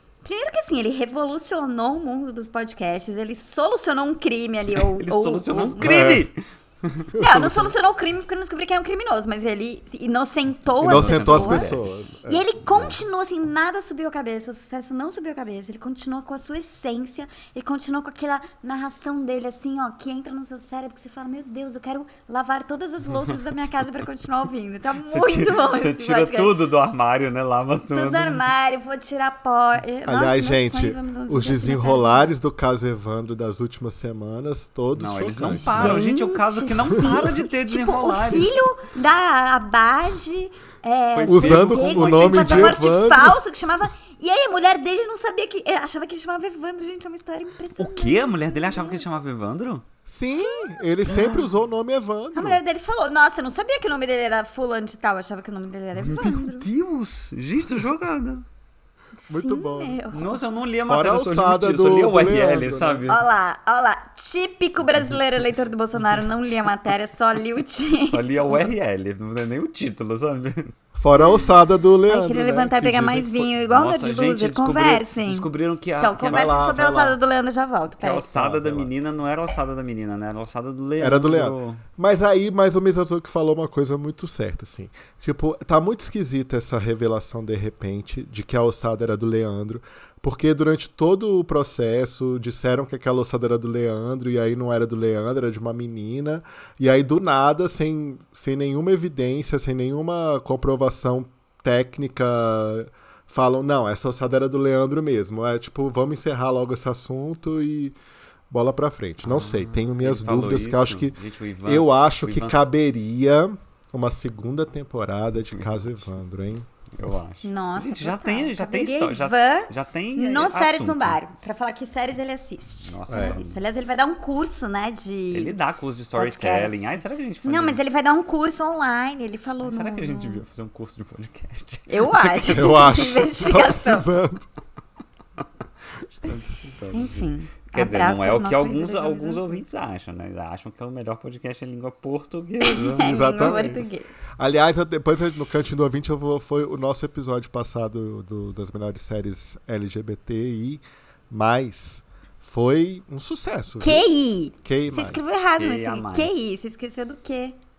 Primeiro que assim, ele revolucionou o mundo dos podcasts, ele solucionou um crime ali. Ou, Ele ou- solucionou um ou- É. crime! Não, não solucionou o crime porque não descobri quem é um criminoso, mas ele inocentou, Inocentou as as pessoas. pessoas. E ele continua assim, nada subiu a cabeça, o sucesso não subiu a cabeça. Ele continua com a sua essência, ele continua com aquela narração dele, assim, ó, que entra no seu cérebro, que você fala, meu Deus, eu quero lavar todas as louças da minha casa pra continuar ouvindo. Tá muito Você tira, bom você esse tira podcast. tudo do armário, né? Lava tudo. Tudo do armário, vou tirar pó. E- Nossa, Aliás, meu gente, sonho, vamos aos os dias desenrolares do caso Evandro das últimas semanas, todos Não, eles não chocantes. param. Gente, é um caso que não Gente, para de ter Tipo, o desenrolares. filho da Abage. É, Foi Usando pego o com nome um de passaporte Evandro. falso que chamava. E aí, a mulher dele não sabia que. é, Achava que ele chamava Evandro, gente. É uma história O impressionante. quê? A mulher dele achava que ele chamava Evandro? Sim, ele sempre usou o nome Evandro. A mulher dele falou: Nossa, eu não sabia que o nome dele era Fulano de Tal. eu Achava que o nome dele era Evandro. Deus! Gente, tô jogada. Muito Sim, bom. meu. Nossa, eu não li a Fora matéria a sobre alçada isso. Eu do- li a do Leandro, URL, né? sabe? Olha lá, olha lá. Típico brasileiro eleitor do Bolsonaro. Não li a matéria, só li o Só título. li a URL, não é nem o título, sabe? Fora a ossada do Leandro. Eu queria né, levantar e que pegar dizem mais que foi- vinho, igual Nossa, o Nerd gente, Loser. descobriu- Conversem. Descobriram que a, Então, que a- conversem Vai lá, sobre a vai lá. alçada do Leandro, já volto. que a peraí. alçada da Vai lá. menina não era a alçada da menina, né? Era a alçada do Leandro. Era do Leandro. Mas aí, mas o Misazuki falou uma coisa muito certa, assim. Tipo, tá muito esquisita essa revelação de repente de que a ossada era do Leandro, porque durante todo o processo disseram que aquela ossada era do Leandro e aí não era do Leandro, era de uma menina. E aí do nada, sem, sem nenhuma evidência, sem nenhuma comprovação técnica, falam, não, essa ossada era do Leandro mesmo. É tipo, vamos encerrar logo esse assunto e bola pra frente. Não sei, tenho minhas Ah, Ele falou dúvidas que eu acho isso? que Gente, o Ivan- eu acho o que Ivan- caberia uma segunda temporada de Caso Evandro, hein? Eu acho. Nossa, Gente, já total. tem, já tem Caberia história. Já, Ivan já tem. eh, No Séries no assunto. Bar, pra falar que séries ele assiste. Nossa, ele é. assiste. Aliás, ele vai dar um curso, né, de... Ele dá curso de Podcast. storytelling. Ai, será que a gente faz Não, um- mas ele vai dar um curso online, ele falou Será no- que a gente no- devia fazer um curso de podcast? Eu acho, de, Eu acho. de Tá investigação. precisando. tá Enfim, Quer dizer, abraço não é pro o que nosso alguns, editor de alguns avisação. ouvintes acham, né? Eles Acham que é o melhor podcast em língua portuguesa. É, Exatamente. Exatamente. português. Aliás, eu- depois eu- no Cantinho do Ouvinte eu vou, foi o nosso episódio passado do- das melhores séries LGBTI, mas foi um sucesso. viu? QI. Quem Você mais? escreveu errado, QI a mas mais. QI, você esqueceu do quê?